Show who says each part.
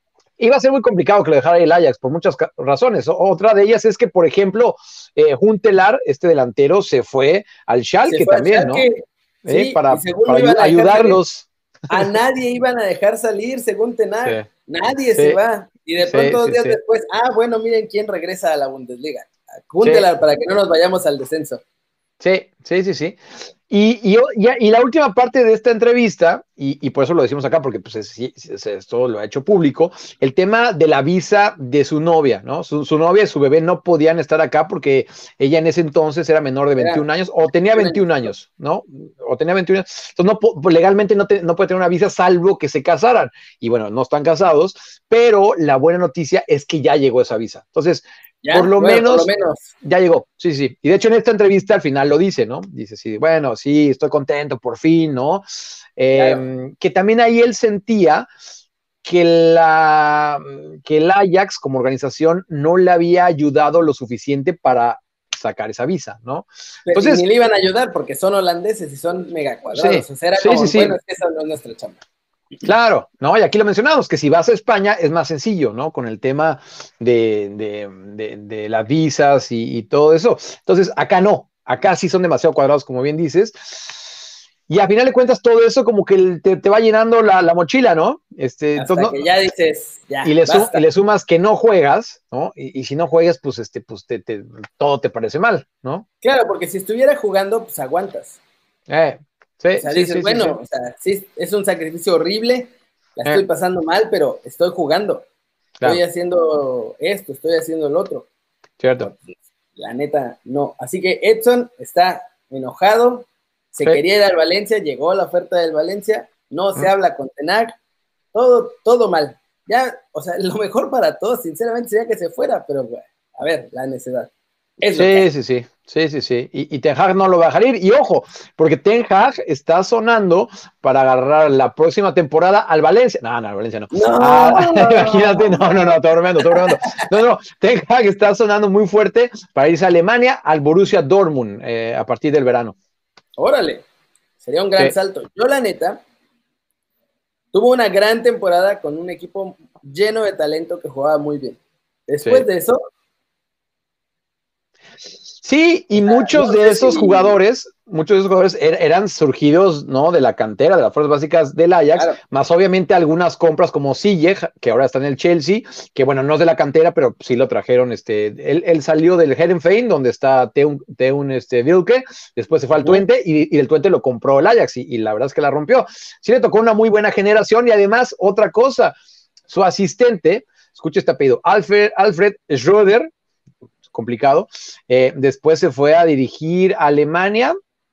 Speaker 1: iba a ser muy complicado que lo dejara el Ajax por muchas razones. Otra de ellas es que, por ejemplo, eh, Juntelar, este delantero, se fue al Schalke también, ¿no? Eh, para, ayudarlos.
Speaker 2: A nadie iban a dejar salir, según Tenar. Nadie se va. Y de pronto, dos días después, ah, bueno, miren quién regresa a la Bundesliga. Juntelar, para que no nos vayamos al descenso.
Speaker 1: Sí, sí, sí, sí. Y, y, la última parte de esta entrevista, y, por eso lo decimos acá, porque pues, esto lo ha hecho público, el tema de la visa de su novia, ¿no? Su, novia y su bebé no podían estar acá porque ella en ese entonces era menor de 21 años, o tenía 21 años, ¿no? O tenía 21 años. Entonces, no, legalmente no, no puede tener una visa salvo que se casaran. Y bueno, no están casados, pero la buena noticia es que ya llegó esa visa. Entonces, por, lo menos, ya llegó, sí, sí. Y de hecho en esta entrevista al final lo dice, ¿no? Dice, sí, bueno, sí, estoy contento, por fin, ¿no? Em, que también ahí él sentía que, la, que el Ajax como organización no le había ayudado lo suficiente para sacar esa visa, ¿no?
Speaker 2: Entonces, ni le iban a ayudar porque son holandeses y son mega cuadrados. o sea, era como, bueno, es que esa no es nuestra chamba.
Speaker 1: Claro, ¿no? Y aquí lo mencionamos, que si vas a España es más sencillo, ¿no? Con el tema de, las visas y, todo eso. Entonces, acá no, acá sí son demasiado cuadrados, como bien dices. y a final de cuentas todo eso como que te, va llenando la, mochila, ¿no? Este,
Speaker 2: Hasta que ya dices, ya,
Speaker 1: y, le y, le sumas que no juegas, ¿no? Y, si no juegas, pues, este, pues te, todo te parece mal, ¿no?
Speaker 2: Claro, porque si estuviera jugando, pues aguantas.
Speaker 1: Eh, sí,
Speaker 2: o sea, dices, bueno, o sea, sí, es un sacrificio horrible, la estoy eh. pasando mal, pero estoy jugando. Estoy haciendo esto, estoy haciendo el otro.
Speaker 1: Cierto.
Speaker 2: La neta, no. Así que Edson está enojado, se quería ir al Valencia, llegó la oferta del Valencia, no se habla con Tenac, todo, todo mal. Ya, o sea, lo mejor para todos, sinceramente, sería que se fuera, pero a ver, la necesidad.
Speaker 1: Sí, sí, sí, sí, sí, sí. Y, Ten Hag no lo va a dejar ir. Y ojo, porque Ten Hag está sonando para agarrar la próxima temporada al Valencia. No, no, al Valencia no. Ah, imagínate, no, no, no, todo bromeando, todo bromeando. No, no, Ten Hag está sonando muy fuerte para irse a Alemania al Borussia Dortmund eh, a partir del verano.
Speaker 2: Órale, sería un gran salto. Yo, la neta, tuvo una gran temporada con un equipo lleno de talento que jugaba muy bien. Después de eso.
Speaker 1: Sí, y muchos de esos jugadores muchos de esos jugadores er, eran surgidos, ¿no? De la cantera, de las fuerzas básicas del Ajax, más obviamente algunas compras como Sillej, que ahora está en el Chelsea, que bueno, no es de la cantera, pero sí lo trajeron, este, él, salió del Herenfein, donde está Teun, Teun este, Wilke, después se fue al Twente y, el Twente lo compró el Ajax y, la verdad es que la rompió. Sí le tocó una muy buena generación y además otra cosa, su asistente, escucha este apellido, Alfred, Alfred Schroeder, complicado. Eh, después se fue a dirigir a Alemania